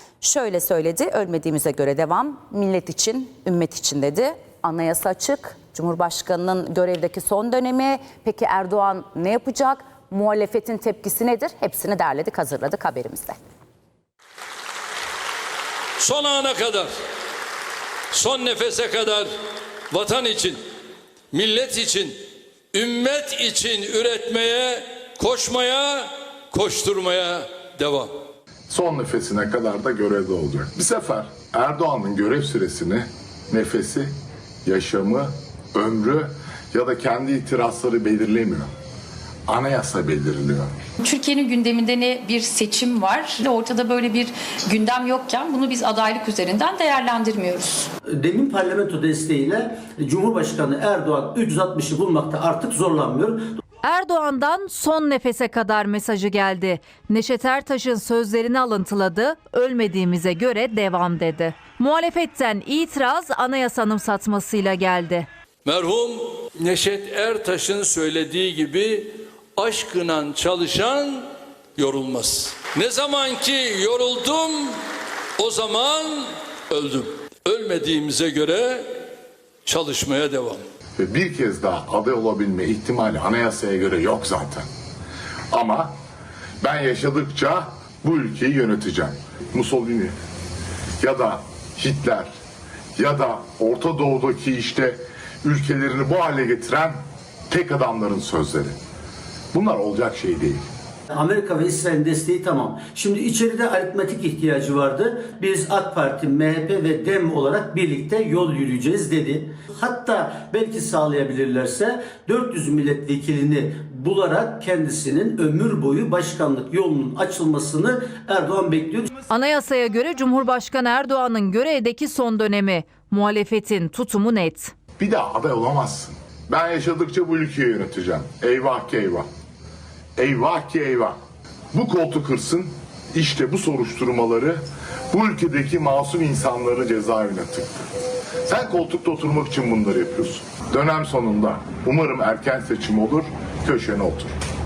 Şöyle söyledi, ölmediğimize göre devam, millet için, ümmet için dedi. Anayasa açık, Cumhurbaşkanı'nın görevdeki son dönemi. Peki Erdoğan ne yapacak? Muhalefetin tepkisi nedir? Hepsini derledik, hazırladık haberimizde. son ana kadar, son nefese kadar vatan için, millet için, ümmet için üretmeye, koşmaya, koşturmaya devam. son nefesine kadar da görevde olacak. Bir sefer Erdoğan'ın görev süresini, nefesi, yaşamı, ömrü ya da kendi itirazları belirlemiyor. Anayasa belirliyor. Türkiye'nin gündeminde ne bir seçim var. Ortada böyle bir gündem yokken bunu biz adaylık üzerinden değerlendirmiyoruz. Demin parlamento desteğiyle Cumhurbaşkanı Erdoğan 360'ı bulmakta artık zorlanmıyor. Erdoğan'dan son nefese kadar mesajı geldi. Neşet Ertaş'ın sözlerini alıntıladı, ölmediğimize göre devam dedi. Muhalefetten itiraz anayasa anımsatmasıyla geldi. Merhum Neşet Ertaş'ın söylediği gibi aşkınan çalışan yorulmaz. Ne zaman ki yoruldum o zaman öldüm. Ölmediğimize göre çalışmaya devam. Ve bir kez daha aday olabilme ihtimali anayasaya göre yok zaten. Ama ben yaşadıkça bu ülkeyi yöneteceğim. Mussolini ya da Hitler ya da Orta Doğu'daki işte ülkelerini bu hale getiren tek adamların sözleri. Bunlar olacak şey değil. Amerika ve İsrail'in desteği tamam. Şimdi içeride aritmetik ihtiyacı vardı. Biz AK Parti, MHP ve DEM olarak birlikte yol yürüyeceğiz dedi. Hatta belki sağlayabilirlerse 400 milletvekilini bularak kendisinin ömür boyu başkanlık yolunun açılmasını Erdoğan bekliyor. Anayasaya göre Cumhurbaşkanı Erdoğan'ın görevdeki son dönemi. Muhalefetin tutumu net. Bir daha aday olamazsın. Ben yaşadıkça bu ülkeyi yöneteceğim. Eyvah ki eyvah. Eyvah ki eyvah. Bu koltuk hırsın işte bu soruşturmaları bu ülkedeki masum insanları cezaevine tıktı. Sen koltukta oturmak için bunları yapıyorsun. Dönem sonunda umarım erken seçim olur, köşene otur.